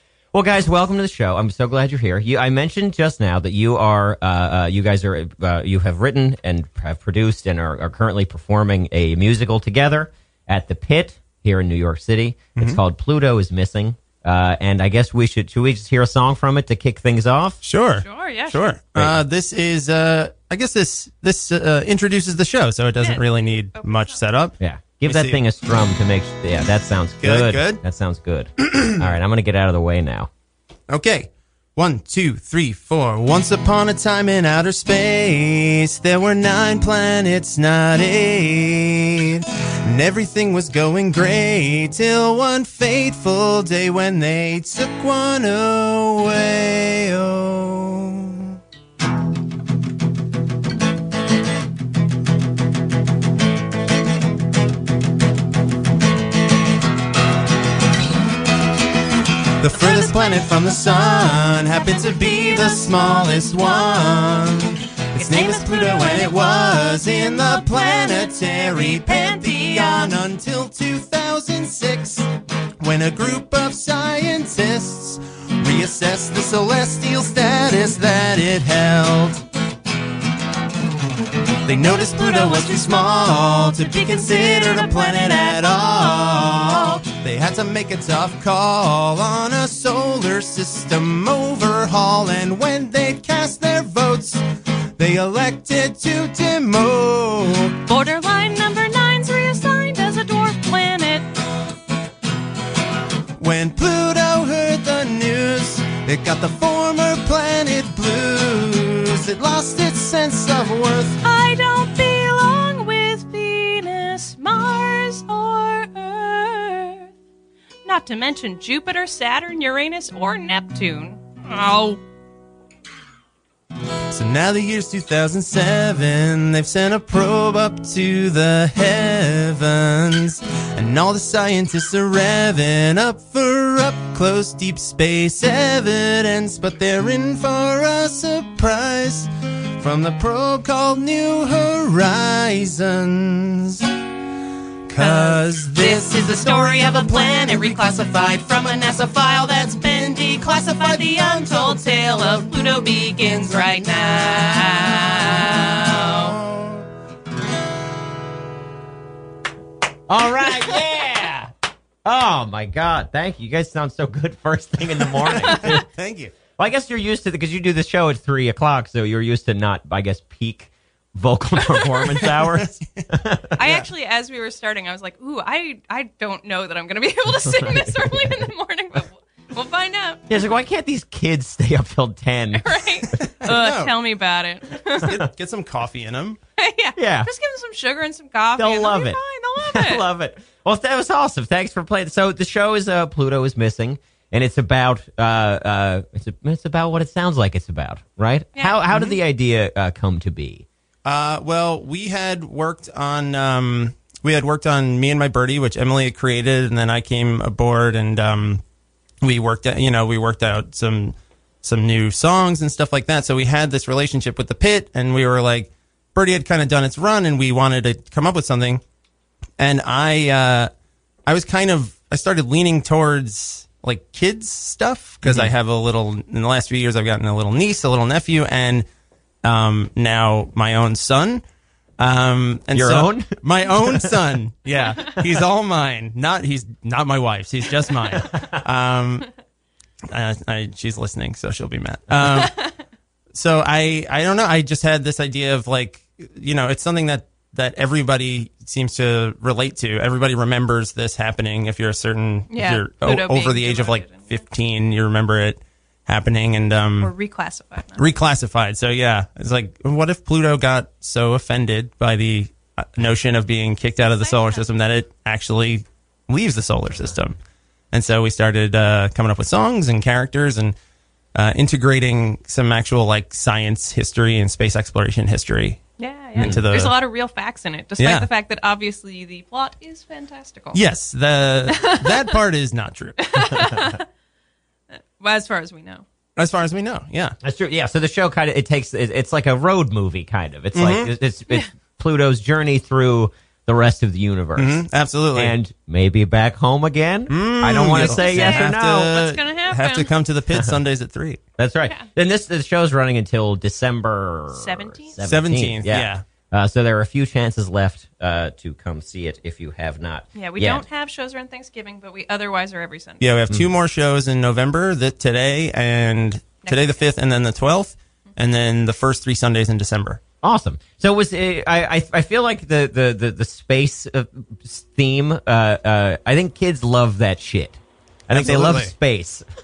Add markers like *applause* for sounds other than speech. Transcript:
well, guys, welcome to the show. I'm so glad you're here. You, I mentioned just now that you are, uh, uh, you guys are, uh, you have written and have produced and are, are currently performing a musical together at the Pit here in New York City. Mm-hmm. It's called Pluto is Missing. Uh, and I guess we should should we just hear a song from it to kick things off? Sure. Sure, yeah, Sure. Uh, this is. Uh, I guess this this uh, introduces the show, so it doesn't Yeah. really need much setup. Yeah. Give Let me that see. thing a strum to make. Yeah, that sounds good. Good, good. That sounds good. *clears throat* All right, I'm gonna get out of the way now. Okay. One, two, three, four. Once upon a time in outer space, there were nine planets, not eight. And everything was going great till one fateful day when they took one away. Oh. The furthest planet from the sun happened to be the smallest one. Its name is Pluto, and it was in the planetary pantheon until 2006, when a group of scientists reassessed the celestial status that it held. They noticed Pluto was too small to be considered a planet at all. They had to make a tough call on a solar system overhaul, and when they cast their votes, they elected to demote. Borderline number nine's reassigned as a dwarf planet. When Pluto heard the news, it got the former planet blues. It lost its sense of worth. I don't belong with Venus, Mars, or Earth. Not to mention Jupiter, Saturn, Uranus, or Neptune. Oh. So now the year's 2007, they've sent a probe up to the heavens. And all the scientists are revving up for up close deep space evidence. But they're in for a surprise from the probe called New Horizons. Cause this is the story of a planet reclassified from a NASA file that's been declassified. The untold tale of Pluto begins right now. All right, yeah. Oh my God! Thank you. You guys sound so good first thing in the morning. *laughs* well, *laughs* Thank you. I guess you're used to because you do the show at three o'clock, so you're used to not, I guess, peak *laughs* vocal performance hours. *laughs* I actually, as we were starting, I was like, ooh, I, I don't know that I'm going to be *laughs* able to sing this early in the morning, but we'll, we'll find out. *laughs* Yeah, it's like, why can't these kids stay up till ten? *laughs* Right? Ugh, No. Tell me about it. *laughs* Get, get some coffee in them. yeah. Yeah. Just give them some sugar and some coffee. They'll and love be it. *laughs* Fine. I They'll love it. love it. Well, that was awesome. Thanks for playing. So the show is uh, Pluto is missing, and it's about uh, uh, it's it's about what it sounds like it's about, right? Yeah. Mm-hmm. How how did the idea uh, come to be? Uh, well, we had worked on um, we had worked on me and my birdie, which Emily had created, and then I came aboard, and um, we worked out, you know we worked out some some new songs and stuff like that. So we had this relationship with the pit, and we were like, birdie had kind of done its run, and we wanted to come up with something, and I uh, I was kind of I started leaning towards like kids stuff because Mm-hmm. I have a little in the last few years I've gotten a little niece, a little nephew, and um, now my own son. Um, and Your so- own? *laughs* my own *laughs* son. Yeah, *laughs* he's all mine. Not he's not my wife's. He's just *laughs* mine. Um, I, I, she's listening, so she'll be mad. Um, so I I don't know. I just had this idea of like you know it's something that that everybody seems to relate to. Everybody remembers this happening. If you're a certain Yeah, if you're Pluto o- over being the age of like demoted and- 15, you remember it happening and um We're reclassified now. reclassified. So yeah, it's like, what if Pluto got so offended by the uh, notion of being kicked out of the solar system that it actually leaves the solar system? And so we started uh, coming up with songs and characters, and uh, integrating some actual like science history and space exploration history. Yeah, yeah. Into the- There's a lot of real facts in it, despite Yeah. the fact that obviously the plot is fantastical. Yes, the *laughs* that part is not true Well, as far as we know. as far as we know. Yeah, That's true. Yeah. So the show kind of it takes it, it's like a road movie kind of. It's like Mm-hmm. it's, it's, it's Pluto's journey through the rest of the universe. Mm-hmm. absolutely. And maybe back home again. I don't want to say say. yes or Have no. What's gonna Have to happen? come to the pit Sundays at three. That's right. Then this the show's running until December 17th? 17th, yeah. Uh, so there are a few chances left uh, to come see it if you have not. Yeah, we yet. don't have shows around Thanksgiving, but we otherwise are every Sunday. Yeah, we have two more shows in November that today and today the fifth, and then the twelfth, Mm-hmm. and then the first three Sundays in December. Awesome. So it was uh, I, I I feel like the the the, the space uh, s- theme. Uh, uh, I think kids love that shit. I think they love Absolutely. *laughs* space.